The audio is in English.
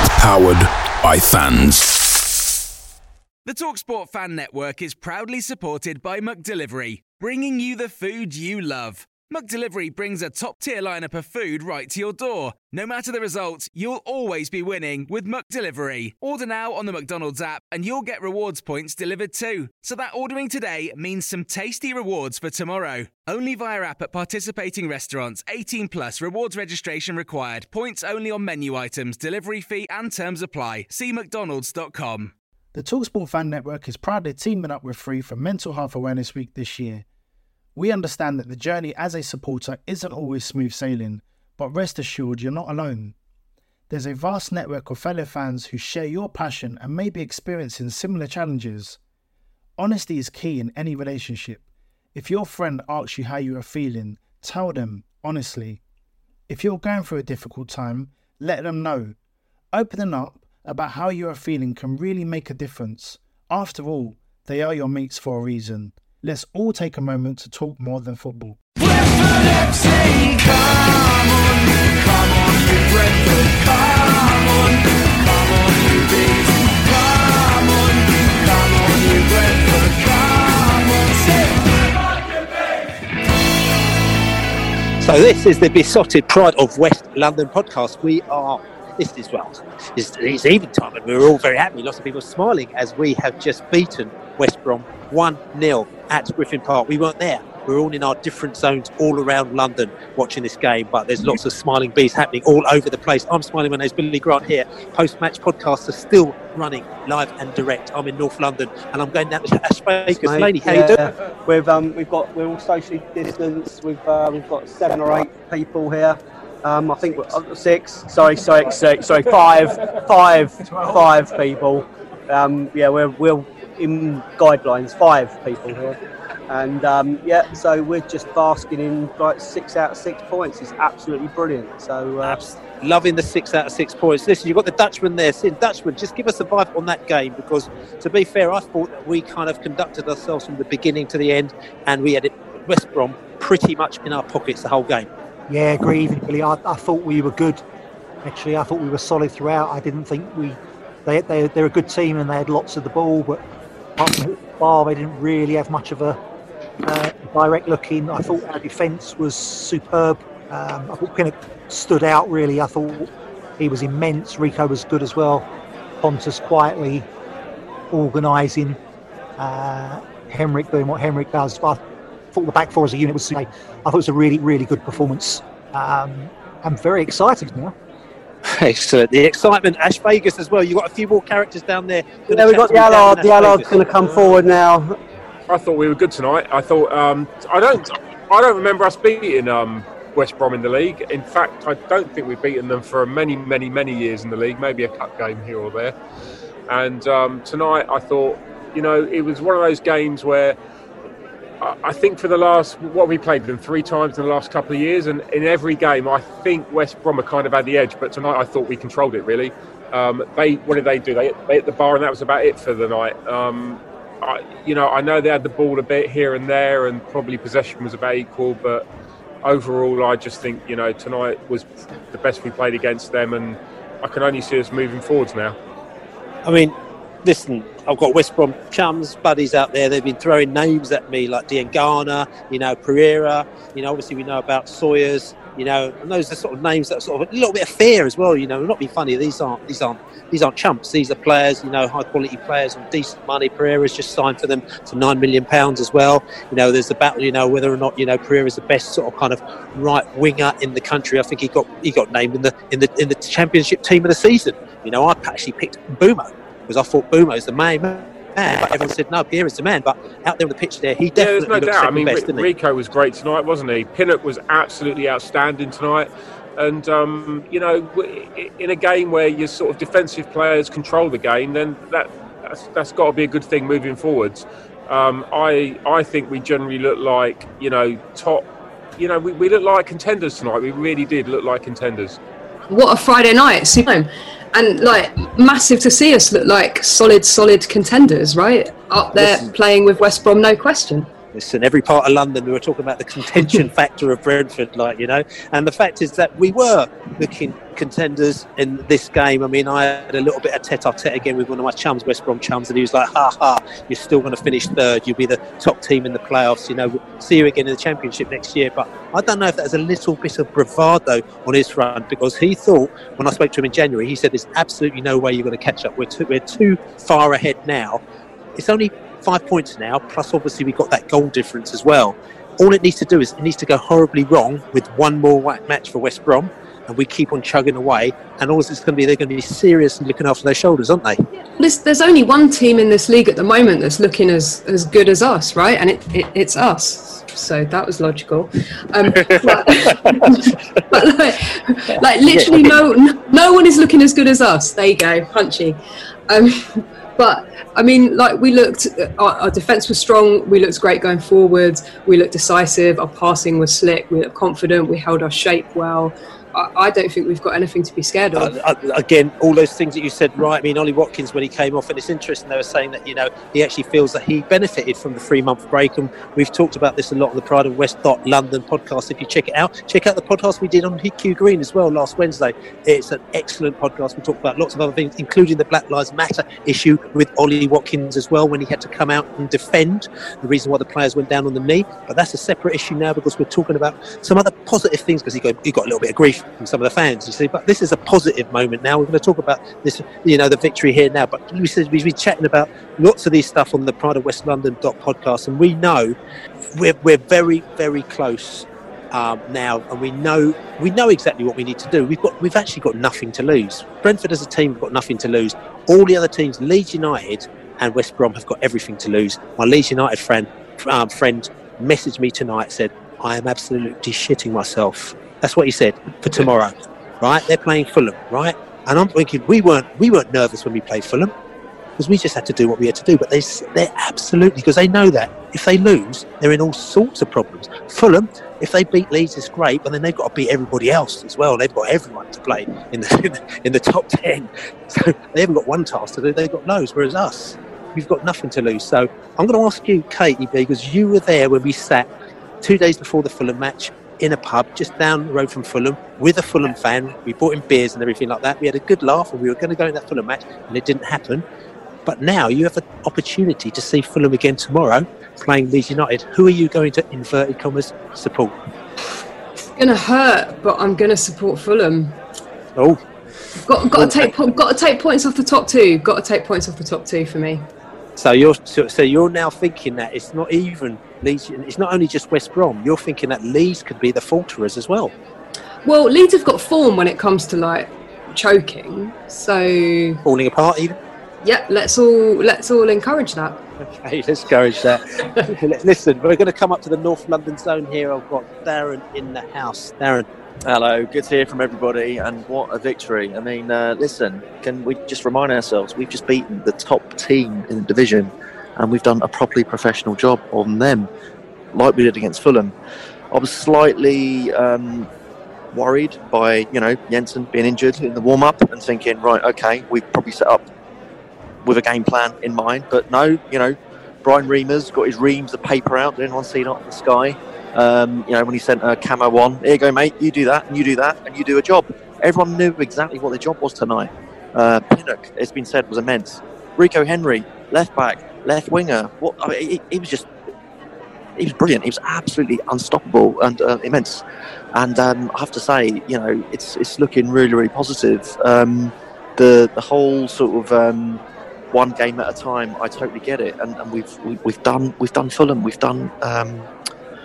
powered by fans. The TalkSport Fan Network is proudly supported by McDelivery, bringing you the food you love. McDelivery brings a top-tier lineup of food right to your door. No matter the result, you'll always be winning with McDelivery. Order now on the McDonald's app and you'll get rewards points delivered too. So that ordering today means some tasty rewards for tomorrow. Only via app at participating restaurants. 18 plus rewards registration required. Points only on menu items, delivery fee and terms apply. See mcdonalds.com. The Talksport Fan Network is proudly teaming up with Free for Mental Health Awareness Week this year. We understand that the journey as a supporter isn't always smooth sailing, but rest assured you're not alone. There's a vast network of fellow fans who share your passion and may be experiencing similar challenges. Honesty is key in any relationship. If your friend asks you how you are feeling, tell them honestly. If you're going through a difficult time, let them know. Opening up about how you are feeling can really make a difference. After all, they are your mates for a reason. Let's all take a moment to talk more than football. So this is the besotted pride of West London podcast. We are this is well, it's, it's evening time, and we're all very happy. Lots of people smiling as we have just beaten West Brom one 0 at Griffin Park. We weren't there. We're all in our different zones all around London watching this game, but there's lots of smiling bees happening all over the place. I'm smiling when there's Billy Grant here. Post match podcasts are still running live and direct. I'm in North London and I'm going down to Ash. Laney, how yeah, you doing? We've um, we've got we're all socially distanced. We've uh, we've got seven or eight people here. Um, I think we're uh, six. Sorry, sorry, sorry, sorry, five, five, five people. Um, yeah, we're we're in guidelines. Five people here, and um, yeah, so we're just basking in like six out of six points. It's absolutely brilliant. So. Uh, Loving the six out of six points. Listen, you've got the Dutchman there. Sin Dutchman, just give us a vibe on that game because, to be fair, I thought that we kind of conducted ourselves from the beginning to the end, and we had it, West Brom pretty much in our pockets the whole game. Yeah, agree, Billy. I, I thought we were good. Actually, I thought we were solid throughout. I didn't think we. They, they, they're a good team and they had lots of the ball, but apart from bar, they didn't really have much of a uh, direct look in. I thought our defence was superb. Um, I thought Pinnock stood out really. I thought he was immense. Rico was good as well. Pontus quietly organising. Uh, Henrik doing what Henrik does. But I thought the back four as a unit was. I thought it was a really, really good performance. Um, I'm very excited now. Excellent. The excitement, Ash Vegas as well. You've got a few more characters down there. yeah, we've got the Allard. The Allard's going to come forward now. I thought we were good tonight. I thought um, I don't I don't remember us beating um, West Brom in the league. In fact, I don't think we've beaten them for many, many, many years in the league. Maybe a cup game here or there. And um, tonight, I thought, you know, it was one of those games where I think for the last what we played them three times in the last couple of years, and in every game, I think West Brom have kind of had the edge. But tonight, I thought we controlled it really. Um, they what did they do? They, they hit the bar, and that was about it for the night. Um, I, you know, I know they had the ball a bit here and there, and probably possession was about equal, but overall, I just think you know tonight was the best we played against them, and I can only see us moving forwards now. I mean, listen, I've got West Brom chums, buddies out there. They've been throwing names at me like Diangana, you know, Pereira. You know, obviously we know about Sawyers. You know, and those are sort of names that sort of a little bit of fear as well. You know, not be funny. These aren't these aren't these aren't chumps. These are players. You know, high quality players on decent money. Pereira's just signed for them for nine million pounds as well. You know, there's the battle. You know, whether or not you know Pereira's the best sort of kind of right winger in the country. I think he got he got named in the in the in the championship team of the season. You know, I actually picked Mbeumo because I thought Mbeumo's the main man. But everyone said no, is the man. But out there on the pitch there, he definitely there's no looked doubt. I mean, best, Ri- Rico was great tonight, wasn't he? Pinnock was absolutely outstanding tonight. And, um, you know, in a game where your sort of defensive players control the game, then that, that's, that's got to be a good thing moving forwards. Um, I, I think we generally look like, you know, top, you know, we, we look like contenders tonight. We really did look like contenders. what a Friday night, super. And like massive to see us look like solid, solid contenders, right? Up there Listen. playing with West Brom, no question. Listen, every part of London, we were talking about the contention factor of Brentford, like, you know. And the fact is that we were looking contenders in this game. I mean, I had a little bit of tete a tete again with one of my chums, West Brom chums, and he was like, ha ha, you're still going to finish third. You'll be the top team in the playoffs. You know, we'll see you again in the Championship next year. But I don't know if that was a little bit of bravado on his front because he thought, when I spoke to him in January, he said, there's absolutely no way you're going to catch up. We're too, we're too far ahead now. It's only five points now, plus obviously we got that goal difference as well. All it needs to do is it needs to go horribly wrong with one more match for West Brom, and we keep on chugging away. And all it's going to be, they're going to be serious and looking after their shoulders, aren't they? There's, there's only one team in this league at the moment that's looking as, as good as us, right? And it, it it's us. So that was logical. Um, but, but like, like, literally, no no one is looking as good as us. There you go, punchy. Um, but I mean, like we looked, uh, our, our defence was strong. We looked great going forward. We looked decisive. Our passing was slick. We looked confident. We held our shape well. I, don't think we've got anything to be scared of. Uh, again, all those things that you said, right? I mean, Ollie Watkins, when he came off, and it's interesting, they were saying that, you know, he actually feels that he benefited from the three month break. And we've talked about this a lot on the Pride of West London podcast. If you check it out, check out the podcast we did on Kew Green as well last Wednesday. It's an excellent podcast. We talked about lots of other things, including the Black Lives Matter issue with Ollie Watkins as well, when he had to come out and defend the reason why the players went down on the knee. But that's a separate issue now because we're talking about some other positive things because he got, he got a little bit of grief from some of the fans. You see, but this is a positive moment now. We're going to talk about this, you know, the victory here now. But we said we've been chatting about lots of these stuff on the Pride of West London podcast, and we know we're, we're very, very close um, now, and we know we know exactly what we need to do. We've got we've actually got nothing to lose. Brentford as a team have got nothing to lose. All the other teams, Leeds United and West Brom, have got everything to lose. My Leeds United friend um, friend messaged me tonight said I am absolutely shitting myself that's what he said for tomorrow, right? They're playing Fulham, right? And I'm thinking we weren't we weren't nervous when we played Fulham because we just had to do what we had to do. But they they're absolutely because they know that if they lose, they're in all sorts of problems. Fulham, if they beat Leeds, it's great, but then they've got to beat everybody else as well. They've got everyone to play in the in the top ten, so they haven't got one task to do. They've got loads. Whereas us, we've got nothing to lose. So I'm going to ask you, Katie, because you were there when we sat two days before the Fulham match in a pub just down the road from Fulham with a Fulham fan. We bought him beers and everything like that. We had a good laugh and we were going to go in that Fulham match and it didn't happen. But now you have an opportunity to see Fulham again tomorrow playing Leeds United. Who are you going to, inverted commas, support? It's going to hurt, but I'm going to support Fulham. Oh. Got, got to take got to take points off the top two. Got to take points off the top two for me. So you're so you're now thinking that it's not even Leeds. It's not only just West Brom. You're thinking that Leeds could be the falterers as well. Well, Leeds have got form when it comes to like choking. So falling apart even. Yeah, let's all let's all encourage that. Okay, let's encourage that. Listen, we're going to come up to the North London zone here. I've got Darren in the house. Darren, Hello, good to hear from everybody, and what a victory! I mean, uh, listen, can we just remind ourselves we've just beaten the top team in the division, and we've done a properly professional job on them, like we did against Fulham. I was slightly um, worried by you know Jensen being injured in the warm up and thinking, right, okay, we've probably set up with a game plan in mind, but no, you know, Brian Riemer's got his reams of paper out. Did anyone see that in the sky? Um, you know, when he sent a camo on, here you go, mate, you do that, and you do that, and you do a job. Everyone knew exactly what their job was tonight. Uh, Pinnock, it's been said, was immense. Rico Henry, left back, left winger. What I mean, he, he was just, he was brilliant. He was absolutely unstoppable and uh, immense. And um, I have to say, you know, it's it's looking really, really positive. Um, the the whole sort of um, one game at a time, I totally get it. And, and we've we, have we have done we've done Fulham, we've done um,